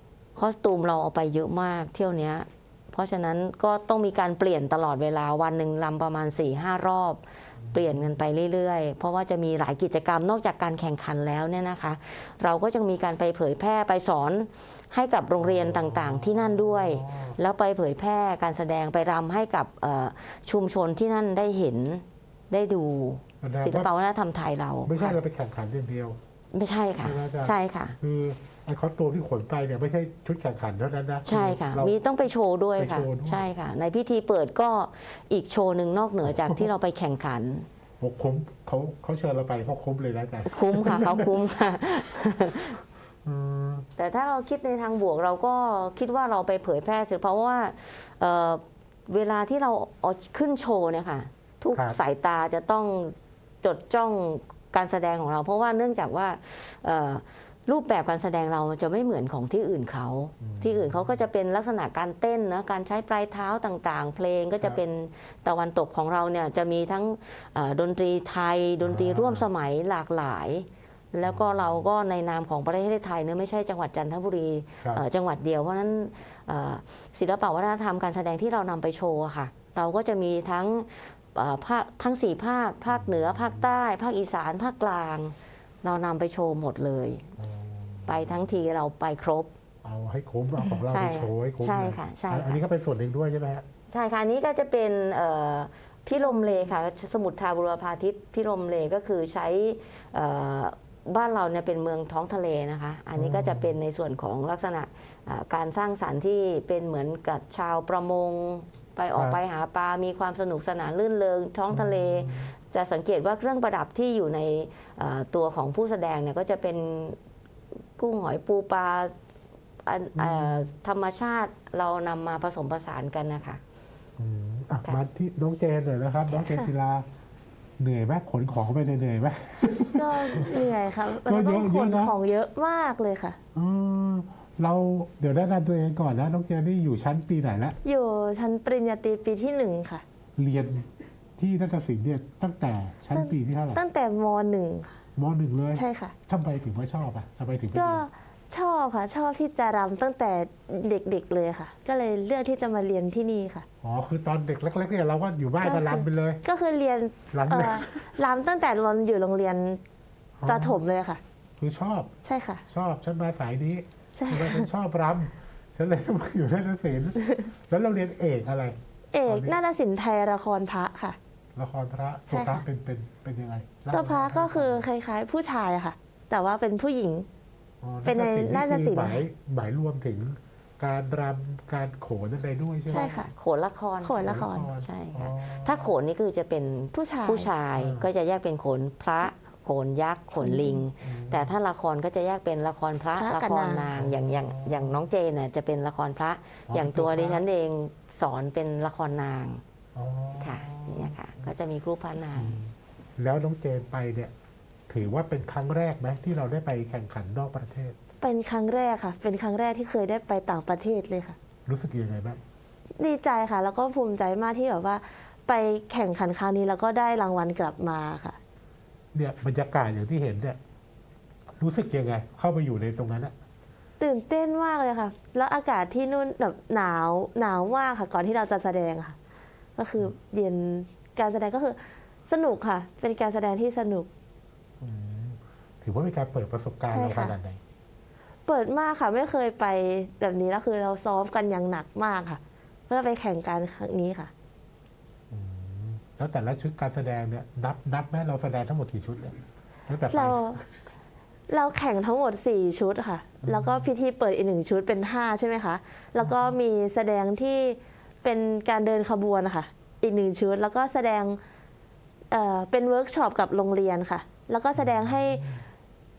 คอสตูมเราเอาไปเยอะมากเที่ยวเนี้ย เพราะฉะนั้นก็ต้องมีการเปลี่ยนตลอดเวลาวันหนึ่งลำประมาณ4ี่ห้ารอบ เปลี่ยนกันไปเรื่อยๆ เพราะว่าจะมีหลายกิจกรรมนอกจากการแข่งขันแล้วเนี่ยนะคะ เราก็จะมีการไปเผยแพร่ไปสอนให้กับโรงเรียนต่างๆ ที่นั่นด้วย แล้วไปเผยแพร่การแสดงไปรำให้กับเอ่อชุมชนที่นั่นได้เห็นได้ดูแสดงศิลปว่าวัฒนธรรมไทยเรา ไม่ใช่ค่ะเราไปแข่งขันอย่างเดียว ไม่ใช่ค่ะ ใช่ไหมอาจารย์ใช่ค่ะ คือ ไอ้คอสตูมที่ขนไปเนี่ยไม่ใช่ชุดแข่งขันเท่านั้นนะใช่ค่ะ เรา มีต้องไปโชว์ด้วยค่ะ ไปโชว์ด้วย ใช่ค่ะ ในพิธีเปิดก็อีกโชว์หนึ่งนอกเหนือจากที่เราไปแข่งขัน โอ้คุ้มเขาเขาเชิญเราไปเขาคุ้มเลยนะอาจารย์คุ้มค่ะเขาคุ้มค่ะ อืม แต่ถ้าเราคิดในทางบวกเราก็คิดว่าเราไปเผยแพร่เสร็จเพราะว่าเอ่อเวลาที่เราเอาขึ้นโชว์เนี่ยค่ะทุกสายตาจะต้องจดจ้องการแสดงของเรา เพราะว่าเนื่องจากว่าเอ่อ รูปแบบการแสดงเราจะไม่เหมือนของที่อื่นเขา ที่อื่นเขาก็จะเป็นลักษณะการเต้นนะการใช้ปลายเท้าต่างๆ เพลงก็จะเป็นตะวันตกของเราเนี่ยจะมีทั้งเอ่อดนตรีไทย ดนตรีร่วมสมัยหลากหลาย แล้วก็เราก็ในนามของประเทศไทยเนี่ยไม่ใช่จังหวัดจันทบุรีครับเอ่อจังหวัดเดียว เพราะฉะนั้นเอ่อศิลปวัฒนธรรมการแสดงที่เรานำไปโชว์อะค่ะ เราก็จะมีทั้งเอ่อภาคทั้งสี่ภาค ภาคเหนือ ภาคใต้ ภาคอีสาน ภาคกลาง เรานำไปโชว์หมดเลย ไปทั้งทีเราไปครบ เอาให้คุ้มเอาของเราใช่ไปโชว์ให้คุ้มใช่เลยค่ะใช่อันค่ะ อันนี้ก็เป็นส่วนหนึ่งด้วยใช่ไหมฮะ ใช่ค่ะอันนี้ก็จะเป็นเอ่อพิรมเลค่ะสมุทรทาบุรพาทิตพิรมเลก็คือใช้เอ่อบ้านเราเนี่ยเป็นเมืองท้องทะเลนะคะ อันนี้ก็จะเป็นในส่วนของลักษณะอ่าการสร้างสรรค์ที่เป็นเหมือนกับชาวประมง ไปออกครับ ไปหาปลา มีความสนุกสนานลื่นเริงท้องทะเล จะสังเกตว่าเครื่องประดับที่อยู่ในเอ่อตัวของผู้แสดงเนี่ยก็จะเป็น กุ้งหอยปูปลาอันเอ่อธรรมชาติเรานำมาผสมผสานกันนะคะ อืมอะค่ะ มาที่น้องเจนเลยนะครับ น้องเจนจิลาเหนื่อยไหมขนของไปเหนื่อยไหม ก็เหนื่อยครับก็มันเยต้ออะงขนเยอะนะ ของเยอะมากเลยค่ะ อืมเราเดี๋ยวแนะนำตัวเองก่อนนะน้องเจนนี่อยู่ชั้นปีไหนแล้วอยู่ชั้นปริญญาตรีปีที่หนึ่งค่ะ เรียนที่นักศิลป์เนี่ยตั้งแต่ชั้นปีที่เท่าไหร่ตั้งแต่มหนึ่งค่ะ มหนึ่งเลยใช่ค่ะทำไมถึงไม่ชอบอะทำไมถึงไม่ก็เรียนชอบค่ะ ชอบที่จะรำตั้งแต่เด็กๆเลยค่ะ ก็เลยเลือกที่จะมาเรียนที่นี่ค่ะ อ๋อคือตอนเด็กเล็กๆเนี่ยเราก็อยู่บ้านก็รำไปเลยก็คือเรียนรำเอ่เลยอรำตั้งแต่เราอยู่โรงเรียนประถมเลยค่ะ คือชอบใช่ค่ะ ชอบฉันมาสายนี้ใช่ฉันค่ะเป็นชอบรำฉันเลยต้องมาอยู่นักศิลป์แล้วเราเรียนเอกอะไร เอกตอนนี้นาฏศิลป์ไทยละครพระค่ะ ละครพระใช่ตัวพระค่ะเป็นเป็นเป็นยังไงเล่าตัวพระให้ก็ฟังคือคล้ายๆ ผู้ชายค่ะ แต่ว่าเป็นผู้หญิงอ๋อเป็นในนาฏศิลป์นาฏศิลป์หมายหมายรวมถึงการรำการโขนอะไรด้วยใช่ไหมใช่ค่ะ โขนละครโขนละครใช่อ๋อค่ะถ้าโขนนี่คือจะเป็นผู้ชายผู้ชายอ่าก็จะแยกเป็นโขนพระโขนยักษ์โขนลิงอืมแต่ถ้าละครก็จะแยกเป็นละครพระพระละกับครนางนางอย่างอย่างอย่างน้องเจนน่ะจะเป็นละครพระ อย่างตัวดิฉันเองสอนเป็นละครนาง อ๋อค่ะเนี่ยค่ะ ก็จะมีครูพระนาง แล้วน้องเจนไปเนี่ย ถือว่าเป็นครั้งแรกไหมที่เราได้ไปแข่งขันนอกประเทศ เป็นครั้งแรกค่ะ เป็นครั้งแรกที่เคยได้ไปต่างประเทศเลยค่ะ รู้สึกยังไงบ้างดีใจค่ะ แล้วก็ภูมิใจมากที่แบบว่า ไปแข่งขันครั้งนี้แล้วก็ได้รางวัลกลับมาค่ะ เนี่ยบรรยากาศอย่างที่เห็นเนี่ยรู้สึกยังไง เข้าไปอยู่ในตรงนั้นอะตื่นเต้นมากเลยค่ะ แล้วอากาศที่นู่นแบบหนาวหนาวมากค่ะ ก่อนที่เราจะแสดงค่ะ ก็คือเย็นการแสดงก็คือสนุกค่ะ เป็นการแสดงที่สนุก อืมถือว่าเป็นการเปิดประสบการณ์ใช่เราขค่ะ นาดไหนเปิดมากค่ะ ไม่เคยไปแบบนี้แล้วคือเราซ้อมกันอย่างหนักมากค่ะ เพื่อไปแข่งการครั้งนี้ค่ะ อืมแล้วแต่ละชุดการแสดงเนี่ยนับนับไหมเราแสดงทั้งหมดกี่ชุดเนี่ยตั้งแต่ไปเราเราแข่งทั้งหมด 4 ชุดค่ะ แล้วก็พิธีเปิดอีกหนึ่งชุดเป็น 5 ใช่ไหมคะ แล้วก็มีแสดงที่ เป็นการเดินขบวนค่ะ อีกหนึ่งชุด แล้วก็แสดงเอ่อเป็นเวิร์กช็อปกับโรงเรียนค่ะ แล้วก็แสดงให้